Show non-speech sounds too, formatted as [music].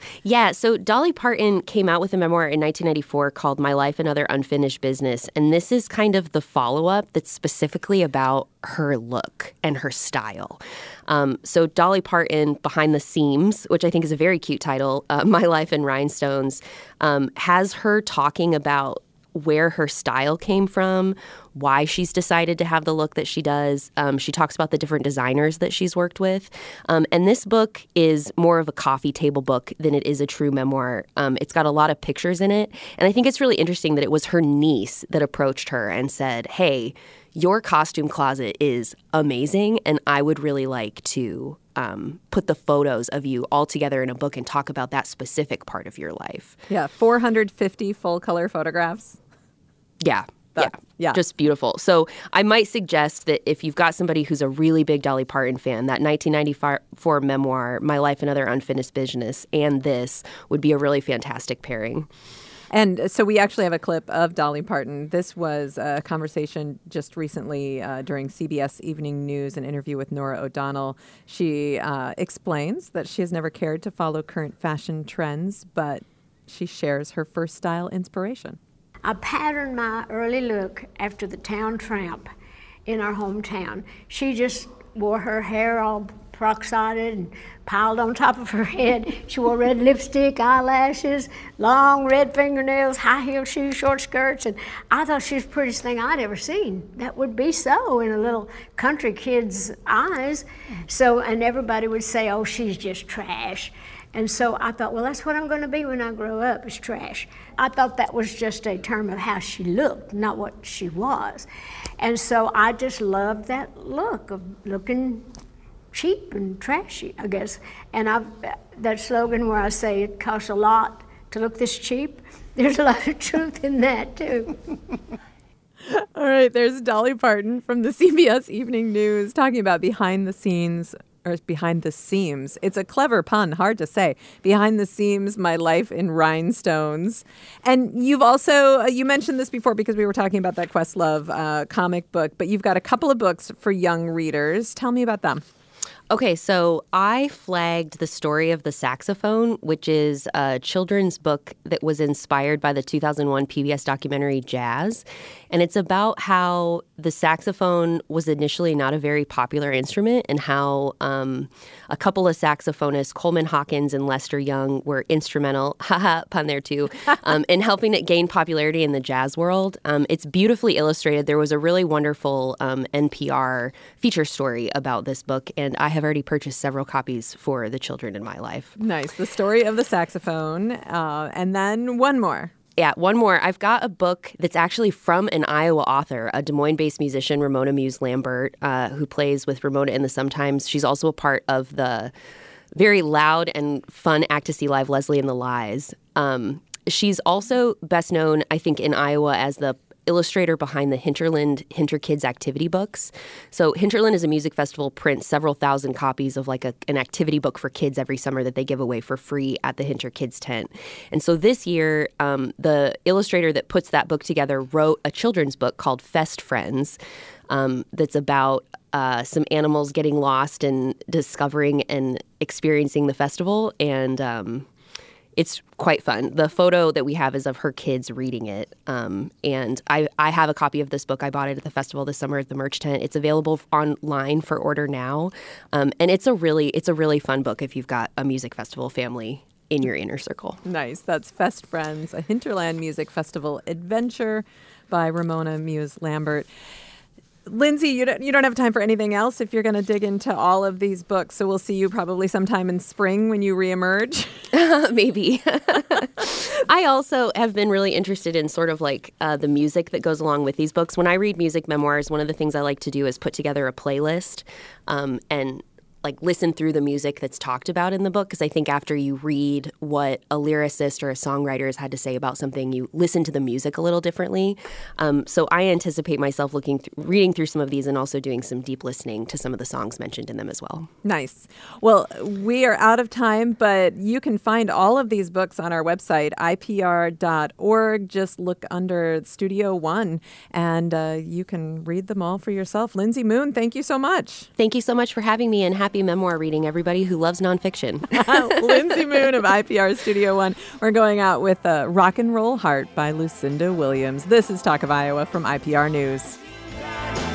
Yeah, so Dolly Parton came out with a memoir in 1994 called My Life and Other Unfinished Business. And this is kind of the follow up that's specifically about her look and her style. Um, so, Dolly Parton, Behind the Seams, which I think is a very cute title, uh, [laughs] My Life in Rhinestones, um, has her talking about where her style came from, why she's decided to have the look that she does. Um, she talks about the different designers that she's worked with. Um, and this book is more of a coffee table book than it is a true memoir. Um, it's got a lot of pictures in it. And I think it's really interesting that it was her niece that approached her and said, Hey, your costume closet is amazing, and I would really like to um, put the photos of you all together in a book and talk about that specific part of your life. Yeah, 450 full color photographs. Yeah. That- yeah. yeah. Just beautiful. So I might suggest that if you've got somebody who's a really big Dolly Parton fan, that 1994 memoir, My Life and Other Unfinished Business, and this would be a really fantastic pairing. And so we actually have a clip of Dolly Parton. This was a conversation just recently uh, during CBS Evening News, an interview with Norah O'Donnell. She uh, explains that she has never cared to follow current fashion trends, but she shares her first style inspiration. I patterned my early look after the town tramp in our hometown. She just wore her hair all peroxided and piled on top of her head. She wore red lipstick, eyelashes, long red fingernails, high heel shoes, short skirts, and I thought she was the prettiest thing I'd ever seen. That would be so in a little country kid's eyes. So, and everybody would say, oh, she's just trash. And so I thought, well, that's what I'm going to be when I grow up, is trash. I thought that was just a term of how she looked, not what she was. And so I just loved that look of looking cheap and trashy, I guess. And I've, that slogan where I say it costs a lot to look this cheap, [laughs] there's a lot of truth in that, too. [laughs] All right, there's Dolly Parton from the [laughs] CBS Evening News talking about behind the scenes or behind the seams. It's a clever pun, hard to say. Behind the seams, my life in rhinestones. And you've also uh, you mentioned this before because we were talking about that Questlove uh, comic book, but you've got a couple of books for young readers. Tell me about them. Okay, so I flagged the story of the saxophone, which is a children's book that was inspired by the 2001 PBS documentary Jazz. And it's about how the saxophone was initially not a very popular instrument and how um, a couple of saxophonists, Coleman Hawkins and Lester Young, were instrumental, [laughs] haha, pun there too, [laughs] um, in helping it gain popularity in the jazz world. Um, it's beautifully illustrated. There was a really wonderful um, NPR feature story about this book, and I have already purchased several copies for the children in my life. Nice. The story of the saxophone. Uh, and then one more. Yeah, one more. I've got a book that's actually from an Iowa author, a Des Moines based musician, Ramona Muse Lambert, uh, who plays with Ramona in the Sometimes. She's also a part of the very loud and fun Act to See Live Leslie and the Ly's. Um, she's also best known, I think, in Iowa as the illustrator behind the Hinterland Hinter Kids activity books. So Hinterland is a music festival prints several thousand copies of like a, an activity book for kids every summer that they give away for free at the Hinter Kids tent. And so this year, um, the illustrator that puts that book together wrote a children's book called Fest Friends. Um, that's about uh, some animals getting lost and discovering and experiencing the festival, and um, it's quite fun. The photo that we have is of her kids reading it. Um, and I, I have a copy of this book. I bought it at the festival this summer at the merch tent. It's available online for order now. Um, and it's a really it's a really fun book if you've got a music festival family in your inner circle. Nice. That's Fest Friends, a Hinterland Music Festival adventure by Ramona Muse Lambert. Lindsay, you don't, you don't have time for anything else if you're going to dig into all of these books. So we'll see you probably sometime in spring when you reemerge. [laughs] [laughs] Maybe. [laughs] I also have been really interested in sort of like uh, the music that goes along with these books. When I read music memoirs, one of the things I like to do is put together a playlist um, and like listen through the music that's talked about in the book because I think after you read what a lyricist or a songwriter has had to say about something, you listen to the music a little differently. Um, so I anticipate myself looking, th- reading through some of these, and also doing some deep listening to some of the songs mentioned in them as well. Nice. Well, we are out of time, but you can find all of these books on our website, ipr.org. Just look under Studio One, and uh, you can read them all for yourself. Lindsay Moon, thank you so much. Thank you so much for having me, and happy memoir reading, everybody who loves nonfiction. [laughs] Lindsay Moon of IPR Studio One. We're going out with uh, Rock and Roll Heart by Lucinda Williams. This is Talk of Iowa from IPR News.